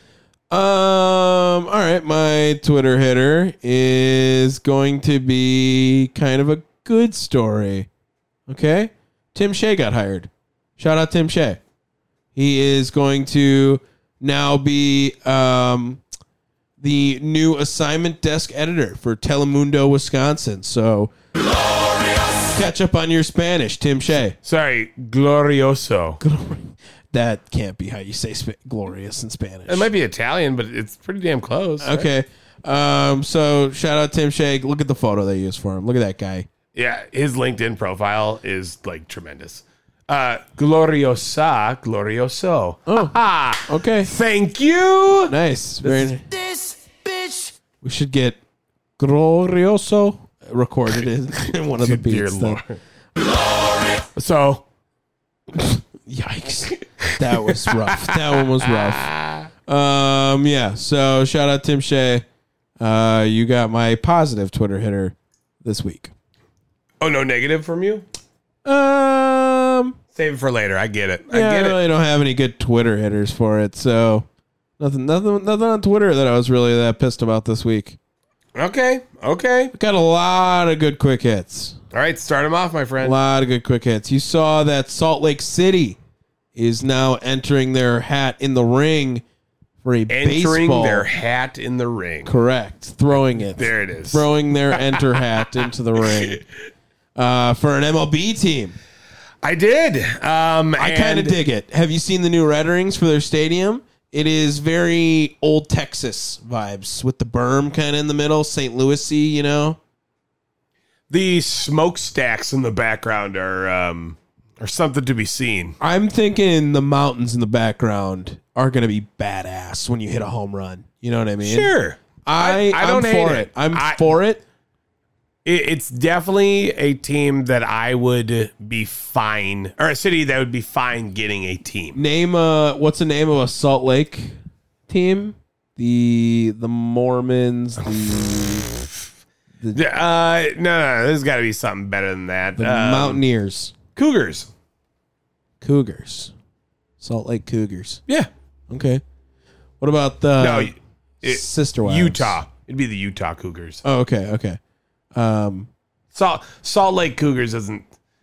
Um all right, my Twitter hitter is going to be kind of a good story. Okay? Tim Shea got hired. Shout out Tim Shea. He is going to now be um the new assignment desk editor for Telemundo Wisconsin. So catch up on your Spanish, Tim Shea. Sorry, glorioso. That can't be how you say sp- glorious in Spanish. It might be Italian, but it's pretty damn close. right? Okay. Um, so shout out Tim Shake. Look at the photo they used for him. Look at that guy. Yeah, his LinkedIn profile is like tremendous. Uh, gloriosa, glorioso. Oh, Okay. thank you. Nice. Very this bitch. We should get Glorioso recorded in, in one of the beats. Dear then. Lord. So Yikes. That was rough. that one was rough. Um, yeah. So shout out Tim Shea. Uh, you got my positive Twitter hitter this week. Oh, no negative from you? Um, Save it for later. I get it. Yeah, I get it. really don't have any good Twitter hitters for it, so nothing, nothing, nothing on Twitter that I was really that pissed about this week. Okay. Okay. Got a lot of good quick hits, All right. Start him off, my a friend. lot of good quick hits. You saw that Salt Lake City is now entering their hat in the ring for a Entering baseball. their hat in the ring. Correct, throwing it. There it is. Throwing their enter hat into the ring uh, for an MLB team. I did. Um, I kind of and- dig it. Have you seen the new Red Rings for their stadium? It is very old Texas vibes with the berm kind of in the middle, St. Louisy, you know. The smokestacks in the background are um, are something to be seen. I'm thinking the mountains in the background are going to be badass when you hit a home run. You know what I mean? Sure. I, I I am don't hate for it. it. I'm I- for it. it, it's definitely a team that I would be fine, or a city that would be fine getting a team. Name uh what's the name of a Salt Lake team? The the Mormons, the, Uh, no, no, there's got to be something better than that. the Um, Mountaineers, Cougars. Cougars, Salt Lake Cougars. Yeah. Okay. What about the No, y- it- Uh, sister wives? Utah. It'd be the Utah Cougars. Oh, okay, okay. Um, Salt Salt Lake Cougars isn't.